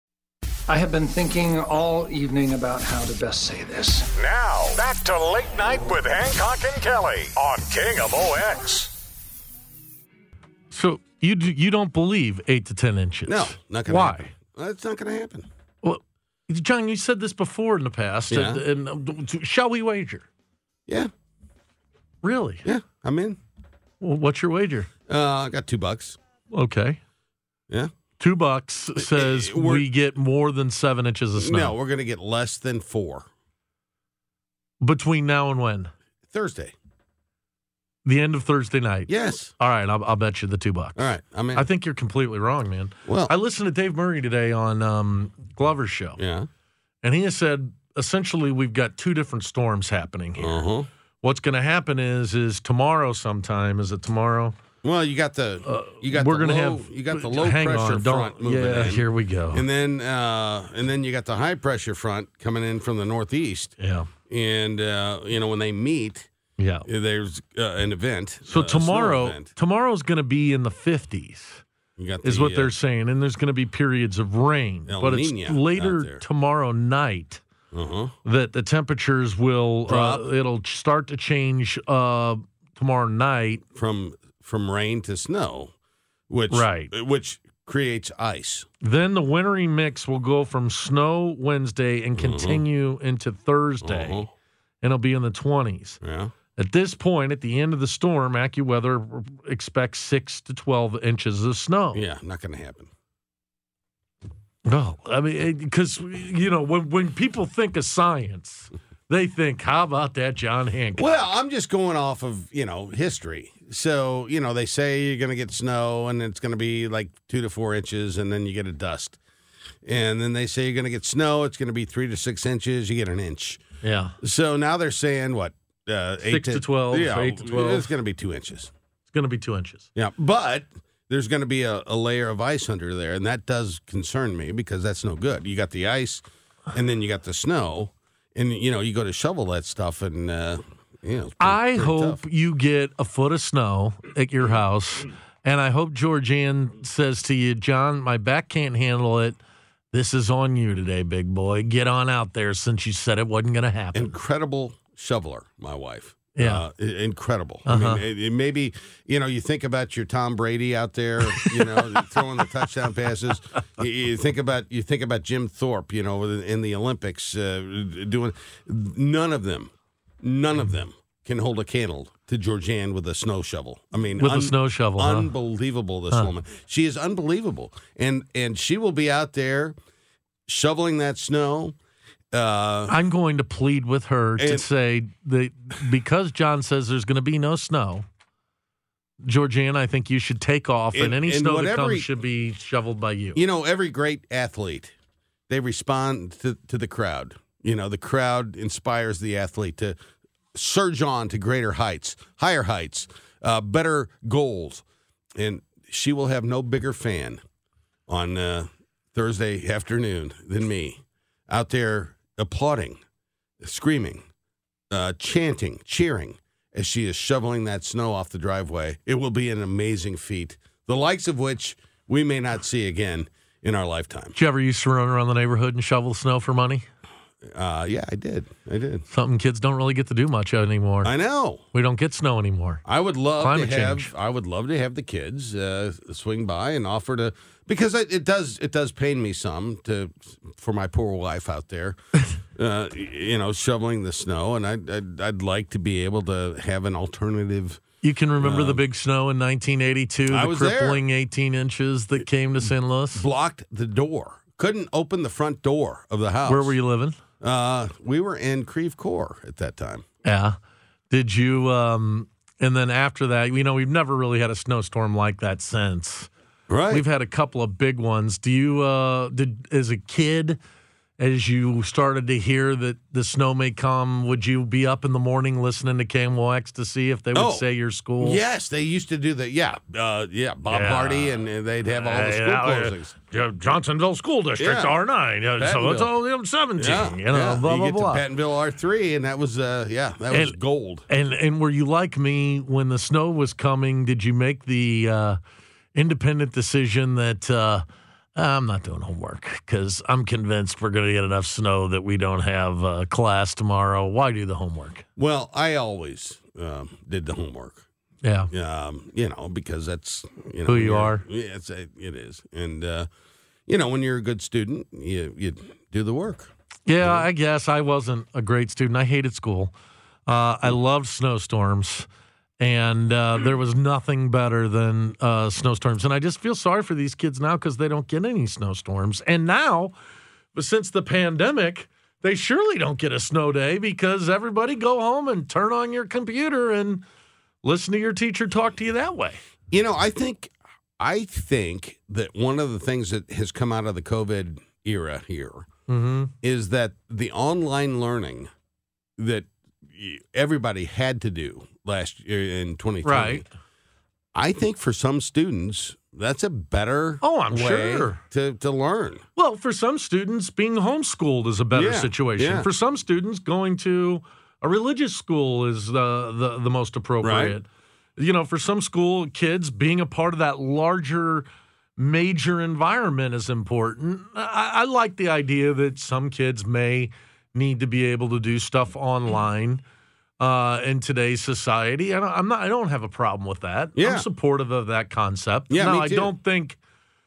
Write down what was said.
I have been thinking all evening about how to best say this. Now, back to Late Night with Hancock and Kelly on King of OX. So you d- you don't believe eight to ten inches? No, not gonna Why? happen. That's not going to happen. Well, John, you said this before in the past, Yeah. and, and uh, shall we wager? Yeah, Really? yeah, I'm in. Well, what's your wager? Uh, I got two bucks. Okay, Yeah. two bucks says Uh, we're- we get more than seven inches of snow No, we're going to get less than four. between now and when Thursday. the end of Thursday night. Yes. All right, I'll, I'll bet you the two bucks. All right. I'm in. I think you're completely wrong, man. Well- I listened to Dave Murray today on um, Glover's show, yeah. and he has said essentially we've got two different storms happening here. Uh huh. What's going to happen is is tomorrow sometime is it tomorrow? Well, you got the you got Uh, we're the gonna low, have you got the low hang pressure on, don't- front moving yeah, in. here we go. and then uh, and then you got the high pressure front coming in from the northeast, Yeah, and uh, you know when they meet, yeah. there's uh, an event. So uh, a snow tomorrow, event. tomorrow's going to be in the fifties, You got is the, what uh, they're saying, and there's going to be periods of rain. El but it's Niño out later there. tomorrow night Uh-huh. that the temperatures will Drop. Uh, it'll start to change uh, tomorrow night. from from rain to snow, which Right. which creates ice. Then the wintry mix will go from snow Wednesday and Mm-hmm. continue into Thursday, Uh-huh. and it'll be in the twenties. Yeah. At this point, at the end of the storm, AccuWeather expects six to 12 inches of snow. Yeah, not going to happen. No, I mean, because, you know, when, when people think of science, they think, how about that, John Hancock? Well, I'm just going off of, you know, history. So, you know, they say you're going to get snow and it's going to be like two to four inches and then you get a dust. And then they say you're going to get snow. It's going to be three to six inches. You get an inch. Yeah. So now they're saying what? Uh, Six to 12, Yeah, eight to 12. It's going to be two inches. It's going to be two inches. Yeah, but there's going to be a, a layer of ice under there, and that does concern me because that's no good. You got the ice, and then you got the snow, and you know you go to shovel that stuff, and uh, you know. it's pretty- I pretty hope tough. you get a foot of snow at your house. And I hope Georgianne says to you, John, my back can't handle it. This is on you today, big boy. Get on out there since you said it wasn't going to happen. incredible shoveler, my wife. Yeah. Uh, i- incredible. I Uh-huh. mean, it, it maybe you know you think about your Tom Brady out there, you know, throwing the touchdown passes. You, you think about you think about Jim Thorpe, you know, in the Olympics, uh, doing. None of them, none of them can hold a candle to Georgianne with a snow shovel. I mean, With a snow shovel, huh? unbelievable. This woman, she is unbelievable, and and she will be out there shoveling that snow. Uh, I'm going to plead with her to And- say that because John says there's going to be no snow, Georgiana, I think you should take off, and, And- any and snow that whatever comes he- should be shoveled by you. You know, every great athlete, they respond to, to the crowd. You know, the crowd inspires the athlete to surge on to greater heights, higher heights, uh, better goals. And she will have no bigger fan on uh, Thursday afternoon than me out there applauding, screaming, uh, chanting, cheering as she is shoveling that snow off the driveway. It will be an amazing feat, the likes of which we may not see again in our lifetime. Did you ever used to run around the neighborhood and shovel snow for money? Uh, yeah, I did. I did. Something kids don't really get to do much anymore. I know. we don't get snow anymore. I would love Climate to have. change. I would love to have the kids uh, swing by and offer to because it, it does it does pain me some to for my poor wife out there, uh, you know, shoveling the snow, and I would I'd, I'd like to be able to have an alternative. You can remember the big snow in 1982, I the was there. crippling 18 inches that came to San Luis. Blocked the door, couldn't open the front door of the house. Where were you living? Uh, we were in Creve Corps at that time. Yeah. Did you? Um, and then after that, you know, we've never really had a snowstorm like that since. Right. We've had a couple of big ones. Do you? Uh, did as a kid, as you started to hear that the snow may come, would you be up in the morning listening to KMOX to see if they would Oh. say your school? Yes, they used to do that. Yeah, uh, yeah. Bob Yeah. Hardy, and, and they'd have all the school closings. Johnsonville School District Yeah. nine, so it's Pattonville. seventeen. yeah. you get to Pattonville R three, and that was uh, yeah, that was And- gold. And and were you like me when the snow was coming? Did you make the uh, independent decision that uh, I'm not doing homework because I'm convinced we're going to get enough snow that we don't have uh, class tomorrow? Why do the homework? Well, I always um, did the homework, Yeah, um, you know, because that's you know Who you you're- are. Yeah, it's a, it is, and uh, you know when you're a good student, you you do the work. yeah. I guess I wasn't a great student. I hated school. Uh, I loved snowstorms. And uh, there was nothing better than uh, snowstorms. And I just feel sorry for these kids now because they don't get any snowstorms. And now But since the pandemic, they surely don't get a snow day because everybody go home and turn on your computer and listen to your teacher talk to you that way. You know, I think I think that one of the things that has come out of the COVID era here Mm-hmm. is that the online learning that y- everybody had to do last year in 2020. Right. I think for some students, that's a better Oh, I'm way sure. to, to learn. Well, for some students, being homeschooled is a better Yeah, situation. yeah. For some students, going to a religious school is the the, the most appropriate. You know, for some school kids, being a part of that larger major environment is important. I, I like the idea that some kids may need to be able to do stuff online uh, in today's society. And I'm not. I don't have a problem with that. Yeah. I'm supportive of that concept. Yeah, now me I too. don't think